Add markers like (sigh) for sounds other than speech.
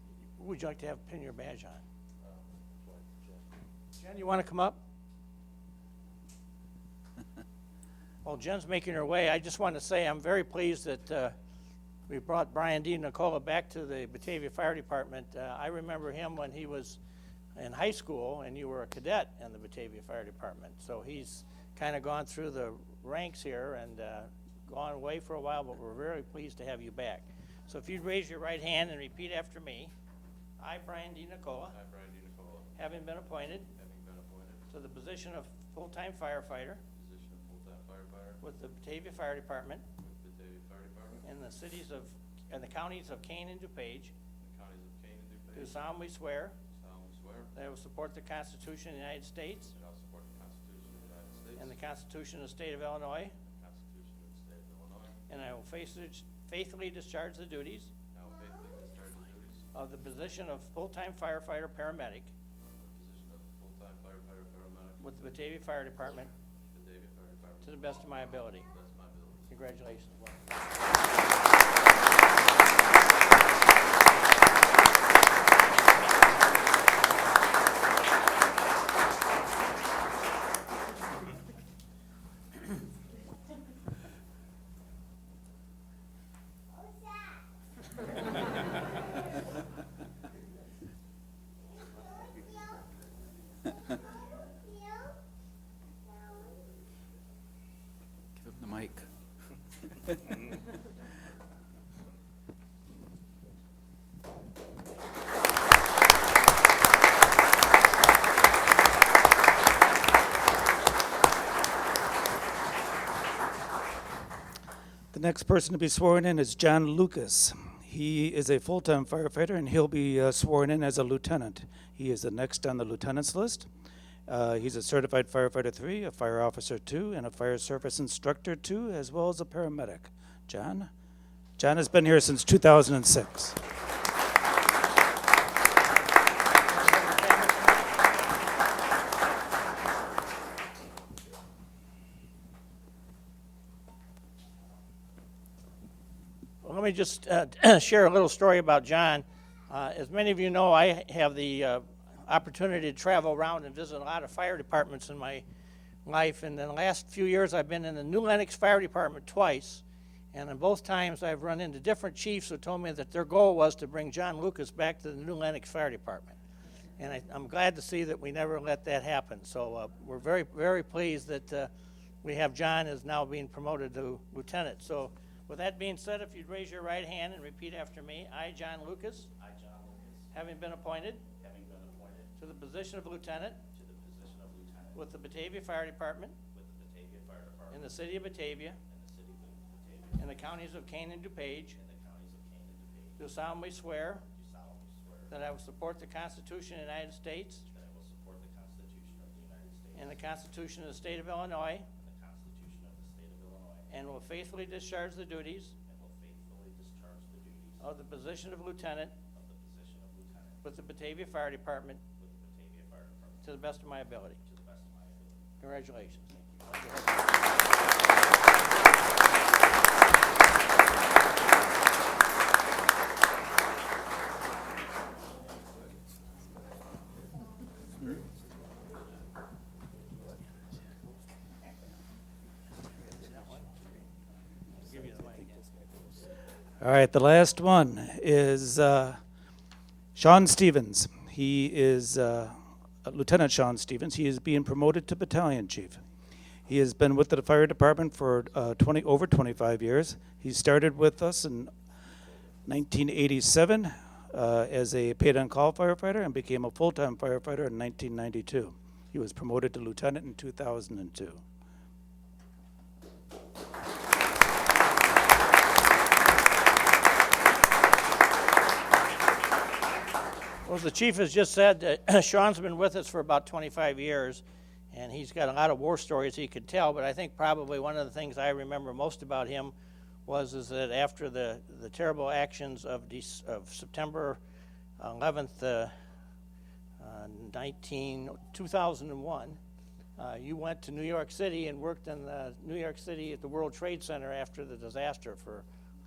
Would you like to have pin your badge on? Jen, you want to come up? While Jen's making her way, I just want to say I'm very pleased that uh, we brought Brian D. Nicola back to the Batavia Fire Department. Uh, I remember him when he was in high school and you were a cadet in the Batavia Fire Department. So he's kind of gone through the ranks here and uh, gone away for a while, but we're very pleased to have you back. So if you'd raise your right hand and repeat after me. I, Brian D. Nicola, I, Brian D. Nicola, having been appointed having been appointed to the position of full-time firefighter to the position of full-time firefighter with the Batavia Fire Department with the Batavia Fire Department in the cities of, in the counties of Kane and DuPage, in the counties of Kane and do DuPage, solemnly swear solemnly swear that I will support the Constitution of the United States that I will support the Constitution of the United States and and the Constitution of the State of Illinois, the Constitution of the State of Illinois, and I will faithfully- faithfully discharge the duties and I will faithfully discharge the duties of the position of full-time firefighter paramedic of the position of full-time firefighter paramedic with the Batavia Fire Department with the Batavia Fire Department to to the best of my ability. the best of my ability. Congratulations. Give him the mic. The next person to be sworn in is John Lucas. He is a full-time firefighter, and he'll be uh, sworn in as a lieutenant. He is the next on the lieutenant's list. Uh, He's a certified firefighter three, a fire officer two, and a fire service instructor two, as well as a paramedic. John? John has been here since 2006. Well, let me just uh, (clears throat) share a little story about John. Uh, as many of you know, I have the uh, opportunity to travel around and visit a lot of fire departments in my life. And in the last few years, I've been in the New Lenox Fire Department twice. And in both times, I've run into different chiefs who told me that their goal was to bring John Lucas back to the New Lenox Fire Department. And I, I'm glad to see that we never let that happen. So uh, we're very, very pleased that uh, we have John is now being promoted to lieutenant. So with that being said, if you'd raise your right hand and repeat after me. I, John Lucas, I, John Lucas, having been appointed having been appointed to the position of lieutenant to the position of lieutenant with the Batavia Fire Department with the Batavia Fire Department in the city of and Batavia the city of Batavia and the counties of Kane and DuPage, and the counties of Kane and DePage, do solemnly swear do solemnly swear that I will support the Constitution of the United States that I will support the Constitution of the United States and the Constitution of the state of Illinois and the Constitution of the State of Illinois, and will faithfully discharge the duties and will faithfully discharge the duties of the position of lieutenant of the position of lieutenant with the Batavia Fire Department with the Batavia Fire Department to the best of my ability. to the best of my ability. Congratulations. All right, the last one is uh, Sean Stevens. He is uh, Lieutenant Sean Stevens. He is being promoted to battalion chief. He has been with the fire department for uh, 20 over 25 years. He started with us in 1987 uh, as a paid-on-call firefighter and became a full-time firefighter in 1992. He was promoted to lieutenant in 2002. Well, as the chief has just said, uh, (clears throat) Sean's been with us for about 25 years, and he's got a lot of war stories he could tell, but I think probably one of the things I remember most about him was is that after the, the terrible actions of, Dec- of September 11th, uh, uh, 19, 2001, uh, you went to New York City and worked in uh, New York City at the World Trade Center after the disaster for